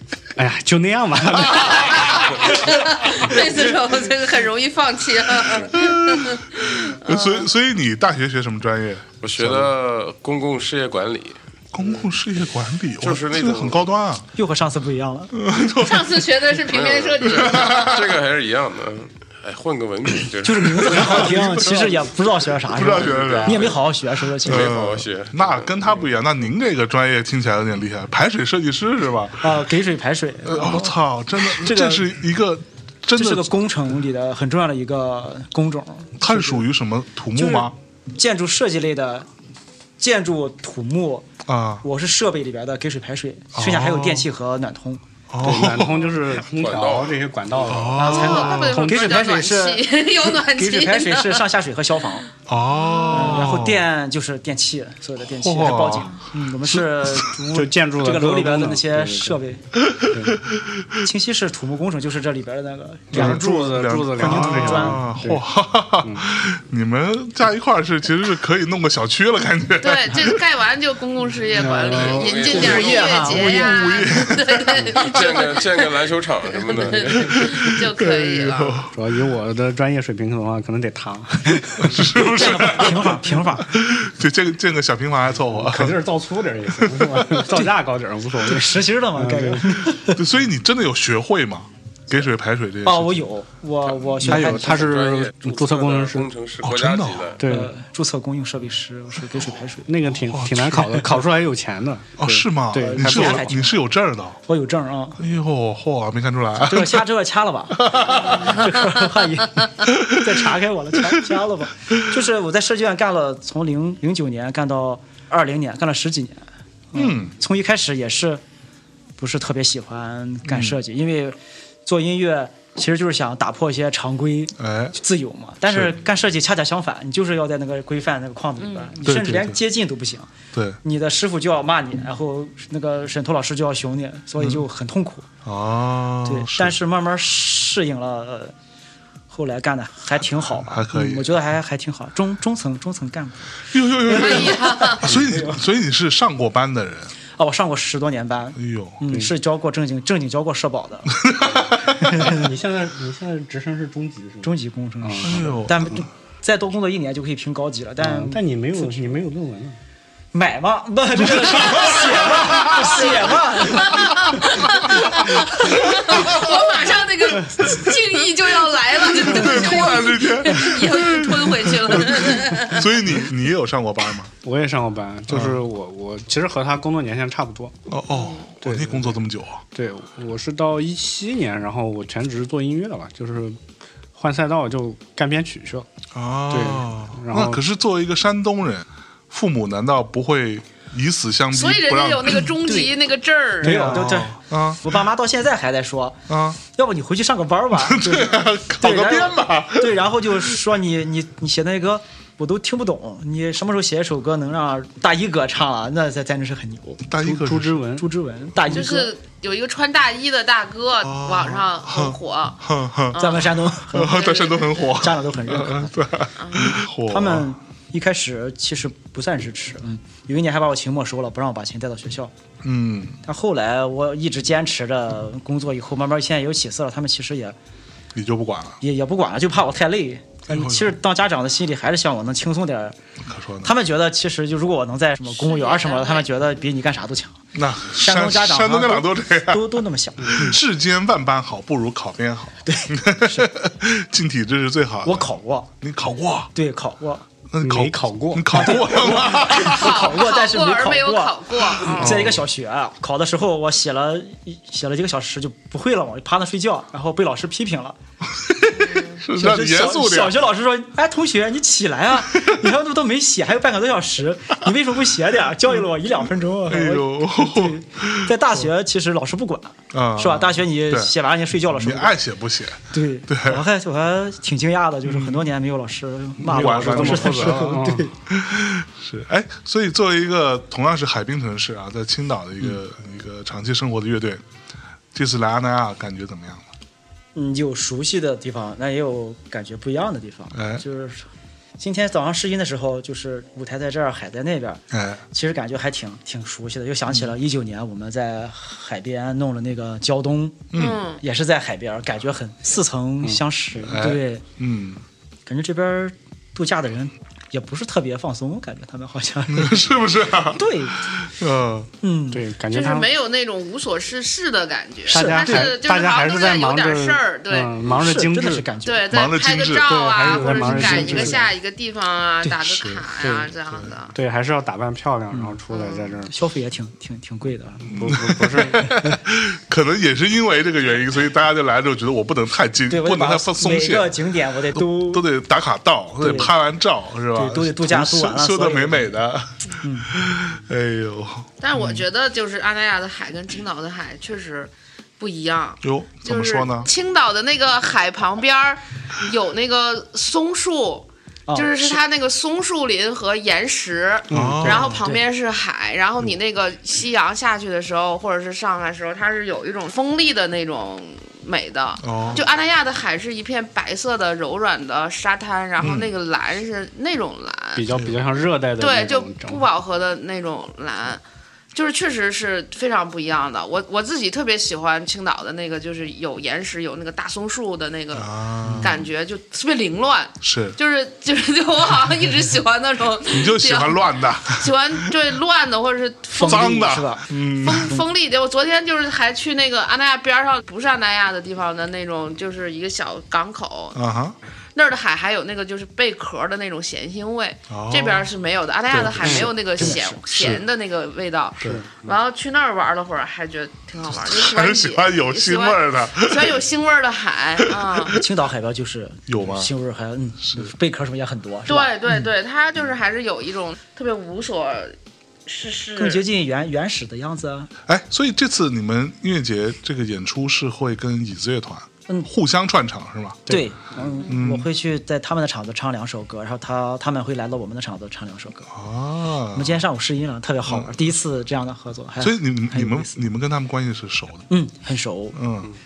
哎呀，就那 样吧。贝斯手这个很容易放弃。啊呃所嗯以所以你大学学什么专业？我学的公共事业管理，公共事业管理，哇就是那这个种很高端啊。又和上次不一样了，上次学的是平面设计， 这个还是一样的。哎，混个文凭就 是就是名字很好 听，其实也不知道学啥，不知道学的啥嗯你也没好好学，说说清楚没。好好学。呃那跟他不一样，那您这个专业听起来有点厉害，排水设计师是吧？啊，给水排水，呃，我操，真的，这个这是一个真这是个的，工程里的很重要的一个工种，它属于什么土木吗？建筑设计类的。建筑、土木，啊，我是设备里边的给水排水，剩下还有电气和暖通。对暖哦，通就是空管调道这些管道了。哦怪不得给水有排暖水是气， 有暖给气，水排水 是上下水和消防，哦，然后电就是电器，所有的电器哇还有报警。嗯，我们 是就建筑的这个楼里边的那各些个功能设备。清溪是土木工程，就是这里边的那个两个柱子、两柱子、两梁子这些砖东啊，对嚯，哈哈哈你们加一块儿是其实是可以弄个小区了，感觉。对，这盖完就公共事业管理，引进点物儿音业乐哈节呀， 对对， 建个建个篮球场什么的，对 就可以了。西。主要以我的专业水平的话，可能得塌，是不是？平 法平法。就 建个建个小平房还凑合。可劲儿造粗点儿也行，是吧？造价高点儿无所谓。实心的嘛，盖个。对所以你真的有学会吗？给水排水这些哦，我有，我我学还排有，水他是注册工程师工，程师，哦国家真的级哦的。对，呃注册公用设备师，我是给水排水，那个挺挺难考的，考出来有钱的。哦，是吗？对你是还不有太清楚你是有证儿的。我有证 啊。哎呦，嚯，没看出来。这个掐，这个掐了 吧，这个万一 再查开我了，掐掐了吧。就是我在设计院干了，从零零九年干到二零年，干了十几年。 嗯，从一开始也是不是特别喜欢干设嗯计，因为做音乐其实就是想打破一些常规。哎，自由嘛，但是干设计恰恰相反，你就是要在那个规范那个框子里边，你嗯对甚至对连对接近都不行，对，你的师傅就要骂你，然后那个审头老师就要熊你，所以就很痛苦。哦，对，但是慢慢适应了，呃后来干的还挺好吧，还还可以嗯我觉得还还挺好，中中层中层干部呦呦呦哎呦呦，呀， 所以你所以你是上过班的人。啊，我上过十多年班，哎呦，嗯，是教过正经正经教过社保的 你现在你现在职称是中级是吗？中级工程师，哎呦，但再多工作一年就可以评高级了，但嗯但你没有你没有论文啊，买 嘛，不这个是写嘛写嘛， 我马上那个敬意就要来 了，就对，突 然之间，又吞回去 了。所以你你也有上过 班吗？我也上过班，就是嗯我我其实和他工作年限差不多。哦哦，我那工作这么久啊，对，我是到一七年，然后我全职做音乐了，就是换赛道就干编曲去了。啊，对然后那可是作为一个山东人，父母难道不会以死相逼？所以人不家让有那个中级那个证儿，没有，就这。啊我爸妈到现在还在说，啊，要不你回去上个 班吧，对考个编吧。对，然后就说你你你写那歌我都听不懂，你什么时候写一首歌能让大衣哥唱了，那才才哎能是很牛。大一朱个朱之文，朱之文，大衣哥，就是有一个穿大衣的大哥，哦网上很火。 哼哼，咱们山东很 在山东很火， 家长都很认可。嗯 火。嗯啊他们一开始其实没算支持，嗯，有一年还把我琴没收了，不让我把琴带到学校。嗯，但后来我一直坚持着工作，以后慢慢现在有起色了，他们其实也你就不管了，也也不管了，就怕我太累。呦嗯，其实当家长的心里还是希望我能轻松点儿。可说呢。他们觉得其实就如果我能在什么公务员儿什么的，是他们觉得比你干啥都强。那山东家长山东家长都都这样，都都那么想。 世间万般好，不如考 编好。对，进体制是最好的。我考过，你考过？对，考过，那你没考考过你考过了吗？ 考考过但是没而没有考考过。哦嗯在一个小学啊考的时候，我写了一写了一个小时就不会了，我就趴那睡觉，然后被老师批评了。是小让学你严肃小小点。学老师说：“哎，同学，你起来 啊！你看都都没写，还有半个多小时，你为什么不写点儿？教育了我一两分钟。”哎呦， 在大学其实老师不管，啊，是吧？大学你对写完你睡觉了，是你吧？爱写不写，对对，我还我还挺惊讶的，就是很多年没有老师骂不我，管老师咱不们是负很适责合 啊。。对，是哎，所以作为一个同样是海滨城市啊，在青岛的一个嗯一个长期生活的乐队，这次来阿那亚感觉怎么样了？嗯，有熟悉的地方，那也有感觉不一样的地方。哎就是今天早上试音的时候，就是舞台在这儿，海在那边，哎，其实感觉还挺挺熟悉的，又想起嗯了一九年我们在海边弄了那个胶东，嗯，也是在海边，感觉很似曾相识。哎对，嗯， 感觉这边度假的人也不是特别放松，感觉他们好像是不是啊？ 对，嗯，嗯，对，感觉就是他没有那种无所事事的感觉，是大但家还是就是大家好还像是都在有忙着点事儿，对嗯忙着是精真的是致，感觉对，再忙着拍个精致照啊，对或还是者在忙是着赶精一致个下一个地方啊，打个是卡呀对这样的。对，还是要打扮漂亮，然后出嗯来在这儿，消费也挺挺挺贵的。嗯不不不是，可能也是因为这个原因，所以大家就来了之后觉得我不能太精，对，我不得能把太松松每懈，个景点我得都都都得打卡到，都得对拍完照是吧？对都得度假修度完了修的所有嗯美的美的。哎呦但是嗯我觉得就是阿那亚的海跟青岛的海确实不一样。呦，怎么就是说呢？青岛的那个海旁边儿有那个松树，啊就是是它那个松树林和岩石，嗯哦嗯然后旁边是海，然后你那个夕阳下去的时候，或者是上来的时候，它是有一种锋利的那种美的。哦，就阿那亚的海是一片白色的柔软的沙滩，然嗯后那个蓝是那种蓝，比较比较像热带的对，那就种不饱和的那种蓝，就是确实是非常不一样的。我我自己特别喜欢青岛的那个，就是有岩石、有那个大松树的那个啊，感觉，就特别凌乱。是，就是就是就我好像一直喜欢那种 你就喜欢乱的，喜欢对乱的或者是锋脏利的是吧？嗯，锋锋利的。我昨天就是还去那个阿那亚边上，不是阿那亚的地方的那种，就是一个小港口，啊哈，那儿的海还有那个就是贝壳的那种咸腥味，哦这边儿是没有的。阿那亚的海没有那个咸咸的那个味道。然后去那儿玩了会儿，还觉得挺好玩儿。就还是喜欢有腥味儿的，喜欢，喜欢有腥味儿的海啊。嗯青岛海边就是有吗腥味儿还嗯，贝壳什么也很多，是吧？对对对，它就是还是有一种特别无所事事。更接近原原始的样子啊。哎，所以这次你们音乐节这个演出是会跟椅子乐团嗯互相串场是吗？对，嗯，我会去在他们的场子唱两首歌，然后他他们会来到我们的场子唱两首歌。啊我们，今天上午试音了，特别好玩，第一次这样的合作，还嗯所以你们很你有们意思你们跟他们关系是熟的，嗯很熟。嗯